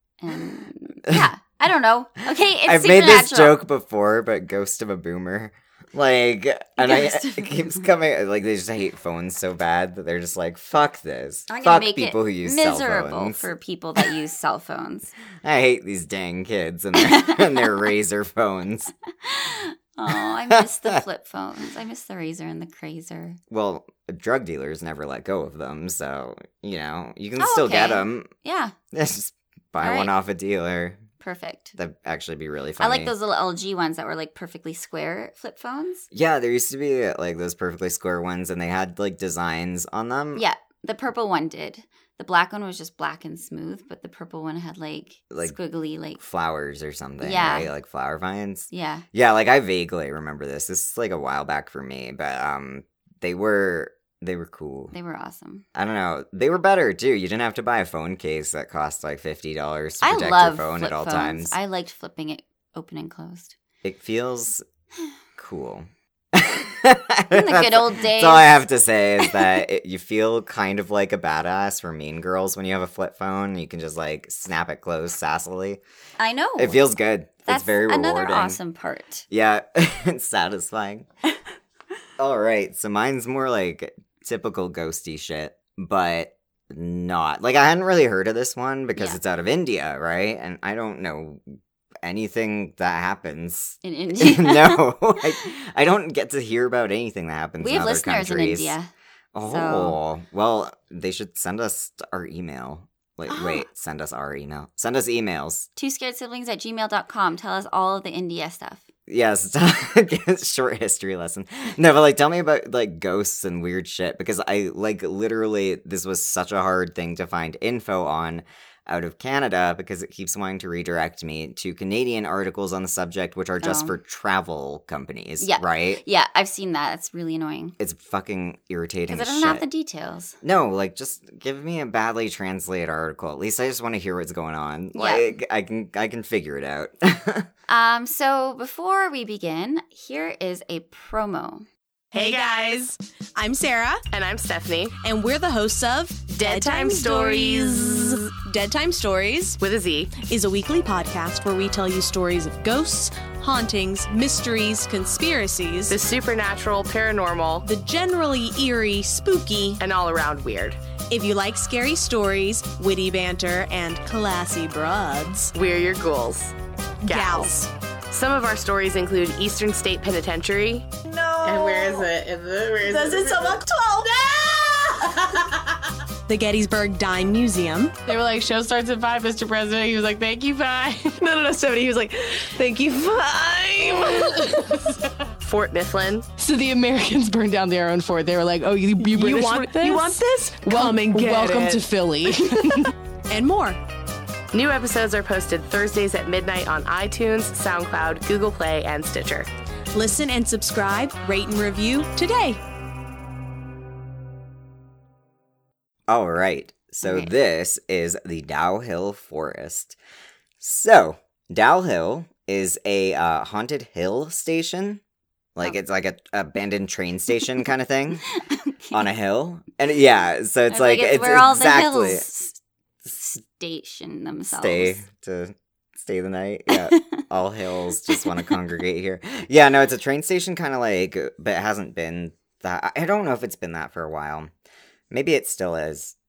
and yeah i don't know okay it's I've made this supernatural. joke before, but ghost of a boomer. Like, and I, Ghost of a it keeps coming. Like, they just hate phones so bad that they're just like, "Fuck this! I'm gonna Fuck make it people who use cell miserable phones." for people that use cell phones I hate these dang kids and their, and their razor phones. oh i miss the flip phones i miss the razor and the crazer Well, drug dealers never let go of them, so you know you can Oh, still get okay. them. yeah Just buy All one right. off a dealer. perfect That'd actually be really funny. i like those little lg ones that were like perfectly square flip phones Yeah, there used to be like those perfectly square ones, and they had like designs on them. Yeah, the purple one did. The black one was just black and smooth, but the purple one had like, Like- squiggly, like flowers or something. Yeah. right? like flower vines. yeah, Yeah, like I vaguely remember this. This is like a while back for me, but um, they were they were cool. they were awesome. I don't know. They were better too. You didn't have to buy a phone case that cost like fifty dollars to I protect love your phone flip at all phones. times. I liked flipping it open and closed. It feels cool. the good old That's all I days. have to say is that it, you feel kind of like a badass for Mean Girls when you have a flip phone. You can just like snap it closed sassily. I know. It feels good. That's it's very rewarding. another awesome part. Yeah, it's satisfying. all right, so mine's more like typical ghosty shit, but not like I hadn't really heard of this one because Yeah. it's out of India, right? And I don't know anything that happens. in India. no, I, I don't get to hear about anything that happens we in have other listeners countries. in India. Oh, so- well, they should send us our email. Like, Ah. wait, send us our email. Send us emails. Two scared siblings at gmail.com. Tell us all of the India stuff. Yes, short history lesson. No, but like, tell me about like ghosts and weird shit because I like literally this was such a hard thing to find info on out of Canada because it keeps wanting to redirect me to Canadian articles on the subject, which are just Oh. for travel companies. Yeah. right. Yeah, I've seen that. It's really annoying It's fucking irritating. because it as doesn't shit. have the details. No, like just give me a badly translated article. At least I just want to hear what's going on. Yeah. Like I can I can figure it out. Um, so before we begin, here is a promo. Hey guys, I'm Sarah, and I'm Stephanie and we're the hosts of Dead Time Stories. Dead Time Stories with a Z. is a weekly podcast where we tell you stories of ghosts, hauntings, mysteries, conspiracies, The supernatural, paranormal, the generally eerie, spooky. and all around weird. If you like scary stories, witty banter, and classy broads, We're your ghouls. Gals. Some of our stories include Eastern State Penitentiary. No. And where is it? Is it where is up 12? the Gettysburg Dime Museum, They were like, show starts at five, Mr. President. He was like, thank you, five. no, no, no, seventy. He was like, thank you, five. Fort Mifflin. So the Americans burned down their own fort. They were like, "Oh, you, you British want this? You want this? Wel- Come and get welcome it. to Philly." and more. New episodes are posted Thursdays at midnight on iTunes, SoundCloud, Google Play, and Stitcher. Listen and subscribe, rate and review today. All right. So Okay. this is the Dow Hill Forest. So Dow Hill is a uh, haunted hill station. Like Oh. it's like a abandoned train station kind of thing on a hill. And yeah, so I it's was like, it's where all exactly the hills s- station themselves. stay to stay the night. Yeah. all hills just want to congregate here. Yeah, no, it's a train station kind of like, but it hasn't been that. I don't know if it's been that for a while. Maybe it still is.